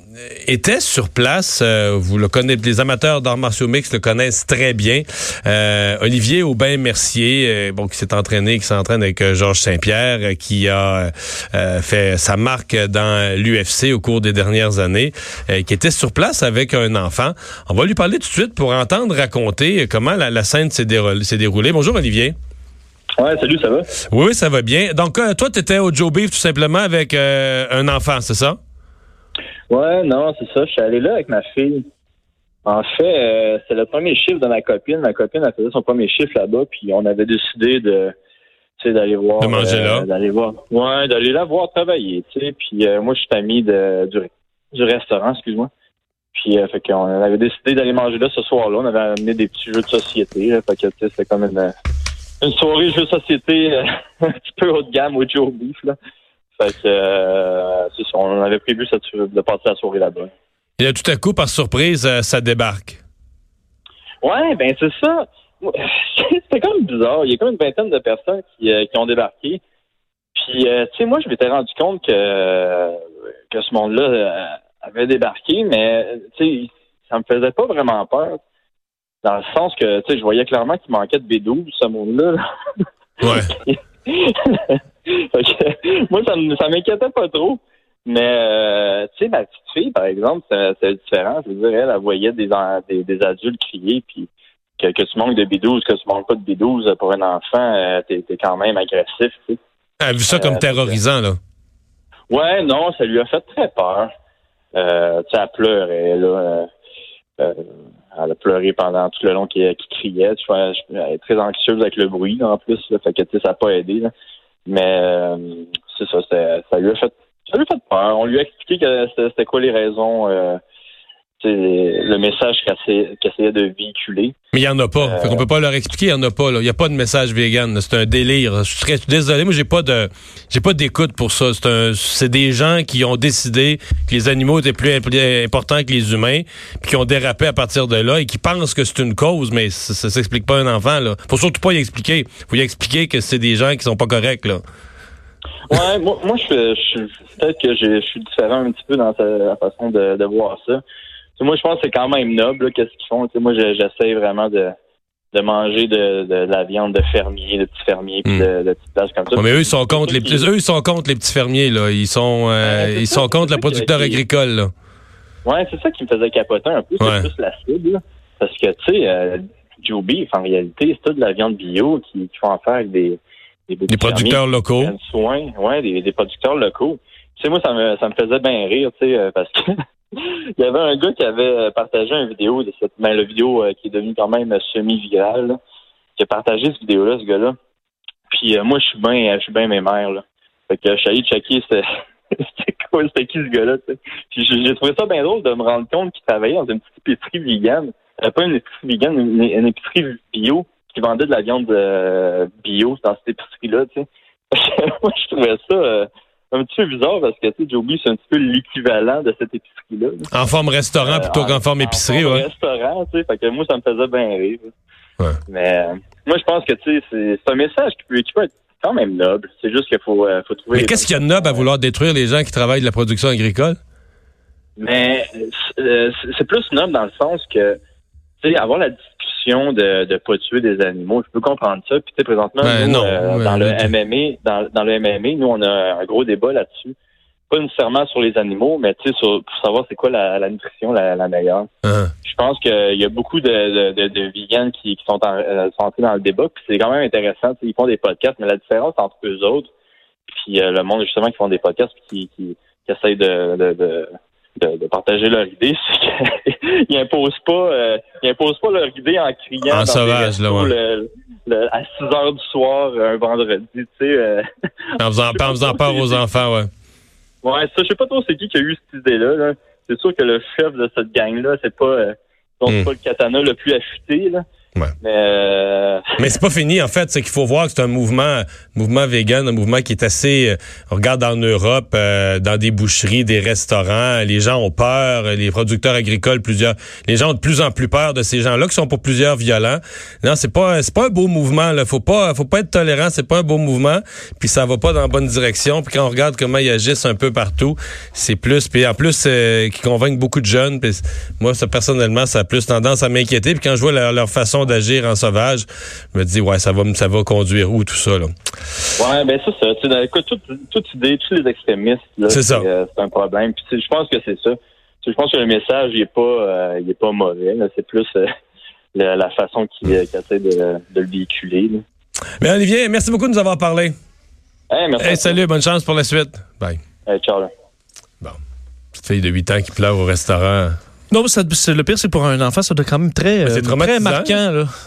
était sur place, euh, vous le connaissez, les amateurs d'arts martiaux mix le connaissent très bien. Euh, Olivier Aubin-Mercier, bon, qui s'est entraîné, qui s'entraîne avec Georges Saint-Pierre, qui a fait sa marque dans l'UFC au cours des dernières années, qui était sur place avec un enfant. On va lui parler tout de suite pour entendre raconter comment la scène s'est déroulée. Bonjour Olivier. Ouais, salut, ça va? Oui, ça va bien. Donc, euh, toi, tu étais au Joe Beef tout simplement avec euh, un enfant, c'est ça? Ouais, non, c'est ça. Je suis allé là avec ma fille. En fait, euh, c'est le premier chiffre de ma copine. Ma copine a fait son premier chiffre là-bas, puis on avait décidé de d'aller voir. De manger là. D'aller voir. Ouais, d'aller la voir travailler, tu sais. Puis moi, je suis ami de, du, restaurant, excuse-moi. Puis, fait qu'on avait décidé d'aller manger là ce soir-là. On avait amené des petits jeux de société. fait que, c'était comme une, une soirée jeu société euh, un petit peu haut de gamme au Joe Beef. Là. Fait que euh, c'est ça, on avait prévu de passer la soirée là-bas. Et là, tout à coup, par surprise, euh, ça débarque. Ouais, ben c'est ça. C'était comme bizarre. Il y a comme une vingtaine de personnes qui, qui ont débarqué. Puis, tu sais, moi, je m'étais rendu compte que, que ce monde-là avait débarqué, mais, tu sais, ça me faisait pas vraiment peur. Dans le sens que, tu sais, je voyais clairement qu'il manquait de B12, ce monde-là. Ouais. moi, ça, ça m'inquiétait pas trop. Mais, euh, tu sais, ma petite fille, par exemple, c'est différent. Je veux dire, elle, elle voyait des, des, adultes crier, puis que, que, tu manques de B12, que tu manques pas de B12 pour un enfant, euh, t'es es quand même agressif, tu sais. Elle a vu ça comme euh, terrorisant, là. Ouais, non, ça lui a fait très peur. Euh, tu sais, elle pleurait, là. Euh, elle a pleuré pendant tout le long qu'il criait. Je, je, elle est très anxieuse avec le bruit, en plus. fait que, ça n'a pas aidé. Mais euh, c'est ça, ça lui a fait ça lui a fait peur. On lui a expliqué que c'était quoi les raisons euh, le message qu'elle essayait de véhiculer. Mais il n'y en a pas. Euh, on peut pas leur expliquer, il n'y en a pas. Il n'y a pas de message vegan. C'est un délire. Je suis désolé, moi j'ai pas de j'ai pas d'écoute pour ça. C'est des gens qui ont décidé que les animaux étaient plus importants que les humains, puis qui ont dérapé à partir de là et qui pensent que c'est une cause, mais ça, ça s'explique pas à un enfant. Là. Faut surtout pas y expliquer. Faut y expliquer que c'est des gens qui sont pas corrects. Là. Ouais, moi, moi je, je, peut-être que je suis différent un petit peu dans la façon de, de voir ça moi, je pense que c'est quand même noble, qu'est-ce qu'ils font. moi, j'essaie vraiment de, de manger de, de, la viande de fermier, de petits fermiers, puis hmm. de, de, petites places comme ça. mais eux, ils sont contre les petits, eux, ils sont contre les petits fermiers, là. Ils sont, euh, ils sont contre le producteur agricole, là. Ouais, c'est ça qui me faisait capoter un peu. C'est plus la cible, Parce que, tu sais, euh, Joe Beef, en réalité, c'est toute de la viande bio qui, qui font affaire avec des, des, des producteurs locaux. Soins, ouais, des, des producteurs locaux. Tu sais, moi, ça me, ça me faisait bien rire, tu sais, euh, parce que Il y avait un gars qui avait partagé une vidéo de cette ben, la vidéo euh, qui est devenue quand même semi-virale, qui a partagé cette vidéo-là, ce gars-là. Puis euh, moi, je suis bien, je suis bien mes mères, là. Fait que allé checker c'était quoi, c'était qui ce gars-là. Puis j'ai trouvé ça bien drôle de me rendre compte qu'il travaillait dans une petite épicerie vegan. Euh, pas une épicerie vegan, une, épicerie bio qui vendait de la viande bio dans cette épicerie-là, moi, je trouvais ça un petit peu bizarre parce que, tu sais, Joby, c'est un petit peu l'équivalent de cette épicerie-là. En forme restaurant euh, plutôt qu'en forme épicerie, en forme restaurant, tu sais, fait que moi, ça me faisait bien rire. Ouais. Mais euh, moi, je pense que, tu sais, c'est un message qui peut, qui peut être quand même noble. C'est juste qu'il faut, euh, faut trouver... Mais qu'est-ce qu'il y a de noble à vouloir détruire les gens qui travaillent de la production agricole? Mais c'est plus noble dans le sens que, tu sais, avoir la de ne pas tuer des animaux. Je peux comprendre ça. Puis tu sais, présentement, ben euh, dans le MMA, dans, dans, le MMA, nous, on a un gros débat là-dessus. Pas nécessairement sur les animaux, mais tu sais, pour savoir c'est quoi la, nutrition la, meilleure. Uh-huh. Je pense qu'il y a beaucoup de, de, de, vegans qui, qui sont, en, euh, sont entrés dans le débat. Puis c'est quand même intéressant. Ils font des podcasts, mais la différence entre eux autres, puis euh, le monde justement qui font des podcasts, qui, qui, qui essayent de, de, de, partager leur idée, c'est qu'ils imposent pas, euh, ils imposent pas leur idée en criant en sauvage, là, ouais. à 6 heures du soir un vendredi, tu sais. Euh, en faisant, en faisant peur aux enfants, ouais. Ouais, ça, je sais pas trop c'est qui qui a eu cette idée-là. Là. C'est sûr que le chef de cette gang-là, c'est pas, euh, hmm. pas le katana le plus affûté, là. Mais, euh... mais c'est pas fini en fait, c'est qu'il faut voir que c'est un mouvement mouvement vegan, un mouvement qui est assez euh, on regarde en Europe euh, dans des boucheries, des restaurants, les gens ont peur, les producteurs agricoles plusieurs les gens ont de plus en plus peur de ces gens-là qui sont pour plusieurs violents. Non, c'est pas c'est pas un beau mouvement là, faut pas faut pas être tolérant, c'est pas un beau mouvement, puis ça va pas dans la bonne direction, puis quand on regarde comment ils agissent un peu partout, c'est plus puis en plus euh, qui convainquent beaucoup de jeunes, puis moi ça personnellement ça a plus tendance à m'inquiéter, puis quand je vois leur façon d'agir en sauvage, je me dis, ouais, ça va, ça va conduire où tout ça, là? Ouais, ben ça, ça. Tu écoute, toute, toute idée, tous les extrémistes, c'est euh, c'est un problème. Puis je pense que c'est ça. Je pense que le message, il est pas, euh, il est pas mauvais. C'est plus euh, la, façon qu'il essaie de, de, le véhiculer. Mais Olivier, merci beaucoup de nous avoir parlé. Hey, merci salut, bonne chance pour la suite. Bye. Hey, ciao. Bon. Petite fille de 8 ans qui pleure au restaurant. Non, ça, le pire, c'est pour un enfant, ça doit quand même très, euh, très marquant. Là.